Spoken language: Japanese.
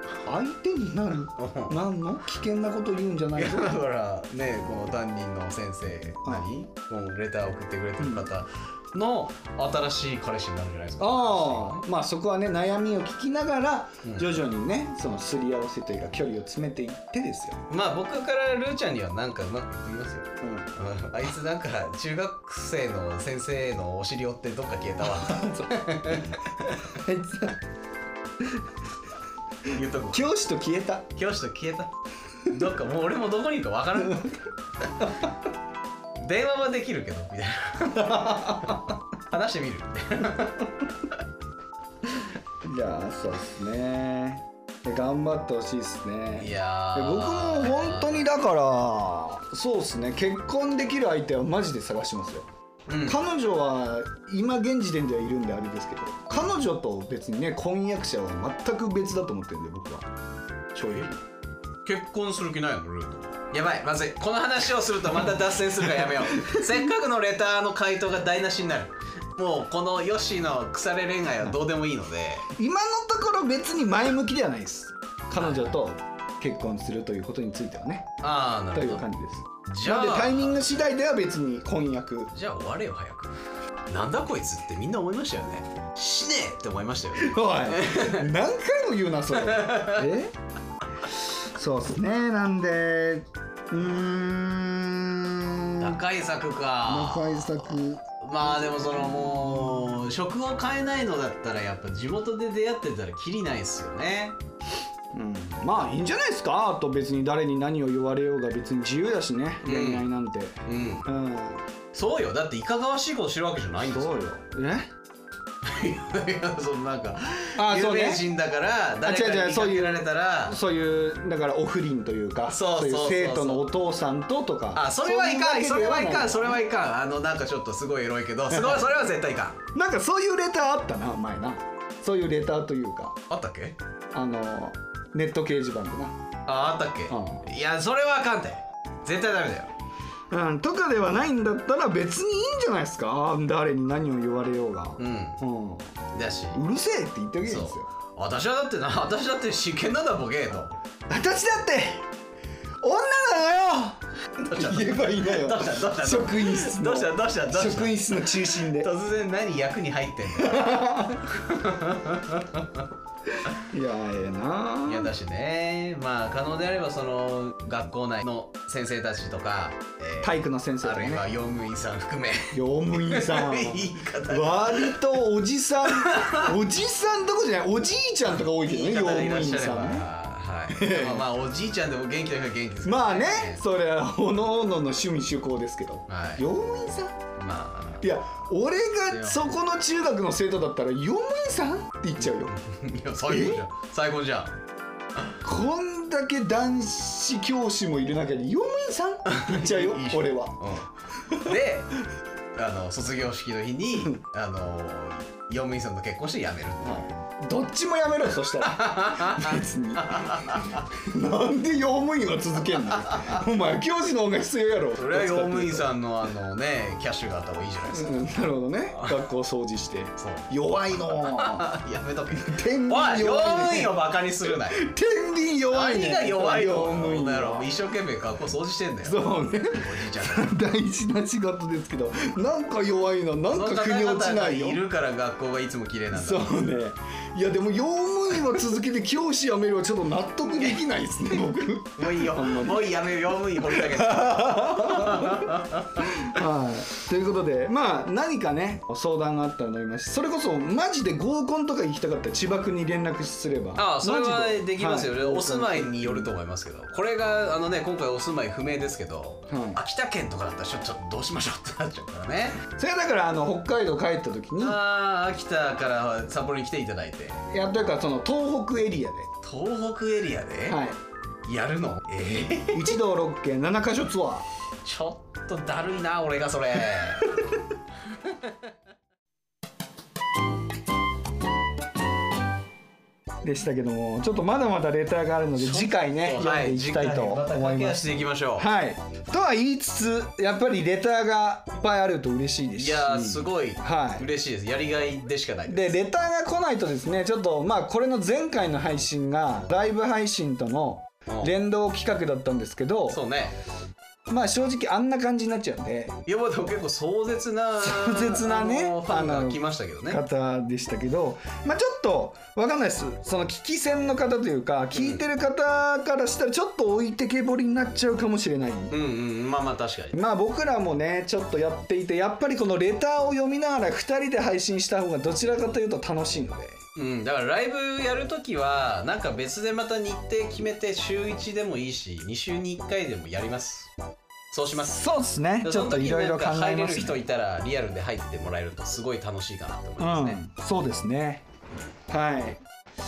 相手になるうなんの危険なこと言うんじゃないいやぞだからねこの担任の先生何、このレター送ってくれてる方、の新しい彼氏になるんじゃないですかああまあそこはね悩みを聞きながらうん徐々にねそのすり合わせというか距離を詰めていってですよ、まあ僕からルーちゃんにはなんかうまく言ってきますよ うんあいつなんか中学生の先生のお尻折ってどっか消えたわあいつは言うとこ 教師と消えた教師と消えたどっかもう俺もどこにいるかわ からん電話はできるけどみたいな話してみるいやーそうですねいや頑張ってほしいですねいやでー僕も本当にだからそうですね結婚できる相手はマジで探しますようん彼女は今現時点ではいるんであれですけど彼女と別にね婚約者は全く別だと思ってるんで僕は正直結婚する気ないのルートやばいまずいこの話をするとまた脱線するからやめよ うせっかくのレターの回答が台無しになるもうこのヨッシーの腐れ恋愛はどうでもいいので今のところ別に前向きではないです彼女と結婚するということについてはねああなといるうほど感じですじなゃのでタイミンあグ次第では別に婚約じゃあ終われよ早くなんだこいつってみんな思いましたよね死ねえって思いましたよねおい 何回も言うなそれ えそうですねなんでうーん打開策か仲井作まあでもそのもう職を変えないのだったらやっぱ地元で出会ってたらきりないっすよねうんまあいいんじゃないですかあと別に誰に何を言われようが別に自由だしねうん恋愛なんてうんうん、そうよだっていかがわしいことしてるわけじゃないんですよそうよえいやそのなんかあ有そうね名人だから誰かあ違う違うに見そかういけうられたらそういうだからオフリンというかそうそうそうそういう生徒のお父さんととかあそれはいかんそうれうわはけいでかなんそれはいかんあのなんかちょっとすごいエロいけどすごいそれは絶対いかんなんかそういうレターあったな前なそういうレターというかあったっけあのネット掲示板でああったっけ、いやそれはあかんて絶対ダメだよな、うん、とかではないんだったら別にいいんじゃないですか誰に何を言われようが、うんうんうだしるせえって言ってあげるんですよ私はだってな 私だって真剣なんだボケーと私だって女なのよ言えばいいのよどうしたどうした職員室のどうしたどうしたどうした職員室の中心で突然何役に入ってん だよいやええないやだしねまあ可能であればその学校内の先生たちとか、えー体育の先生とあかるいねは用務員さん含め用務員さん 言い方割とおじさ んおじさんどこじゃないおじいちゃんとか多いけど言ねい用方でいら務っ員しゃればさんねはいでもまあおじいちゃんでも元気な人は元気ですからまあねそれはおのおのの趣味趣向ですけどはい用務員さんまあ いや俺がそこの中学の生徒だったら用務員さんって言っちゃうよいや最高じゃん最高じゃんこんだけ男子教師もいる中に用務員さんって言っちゃうよ いいじゃん俺はうんであの卒業式の日にあの用務員さんと結婚して辞めるっていうどっちもやめろよそしたら 別になんで用務員は続け んのお前教師の方が必要やろそれは用務員さんのあのねキャッシュがあった方がいいじゃないですか、うんなるほどね学校掃除してそう弱いの やめとけ天お秤い用弱務い員ねをバカにす るなよ天秤弱いね何が弱いの用務員だろは一生懸命学校掃除してんだよそうね おじいちゃ ん大事な仕事ですけどなんか弱いななそのんか腑方に々落ちながいよいるから学校がいつも綺麗なんだそうね。いやでも用務員は続けて教師辞めるはちょっと納得できないですね。僕。もういいよもういいやめよう用務員掘り下げてはい。ということで、まあ何かね相談があったら乗りますし、それこそマジで合コンとか行きたかったら千葉君に連絡すれば。ああそれはできますよ、ねお住まいによると思いますけどこれがあのね今回お住まい不明ですけど、はい秋田県とかだったらちょっとどうしましょうってなっちゃうからねそれはだからあの北海道帰った時に、いああ秋田から札幌に来ていただいてやというかその東北エリア東北エリアで、ではい。やるの、ええ一道六県七カ所ツアー。 ちょっとだるいな俺がそれでしたけどもちょっとまだまだレターがあるので次回 ね読んでいきたいとまた思い駆けま足すでいきましょう、はい、とは言いつつやっぱりレターがいっぱいあると嬉しいでい、すしやーすごいはい嬉しいですやりがいでしかないでレターが来ないとですねちょっとまあこれの前回の配信がライブ配信とのうん連動企画だったんですけどそうねまあ正直あんな感じになっちゃうんでいやまあでも結構壮絶な壮絶なねあのファンが来ましたけどね方でしたけど、まあ、ちょっとわかんないですその聞き戦の方というか聞いてる方からしたらちょっと置いてけぼりになっちゃうかもしれない、うんうんまあまあ確かにまあ僕らもねちょっとやっていてやっぱりこのレターを読みながら2人で配信した方がどちらかというと楽しいのでうん、だからライブやるときはなんか別でまた日程決めて週1でもいいし2週に1回でもやりますそうしますそうですねちょっといろいろ考そえの時になんか入れまるす人ねいたらリアルで入ってもらえるとすごい楽しいかなと思いますね、うん、そうですねはい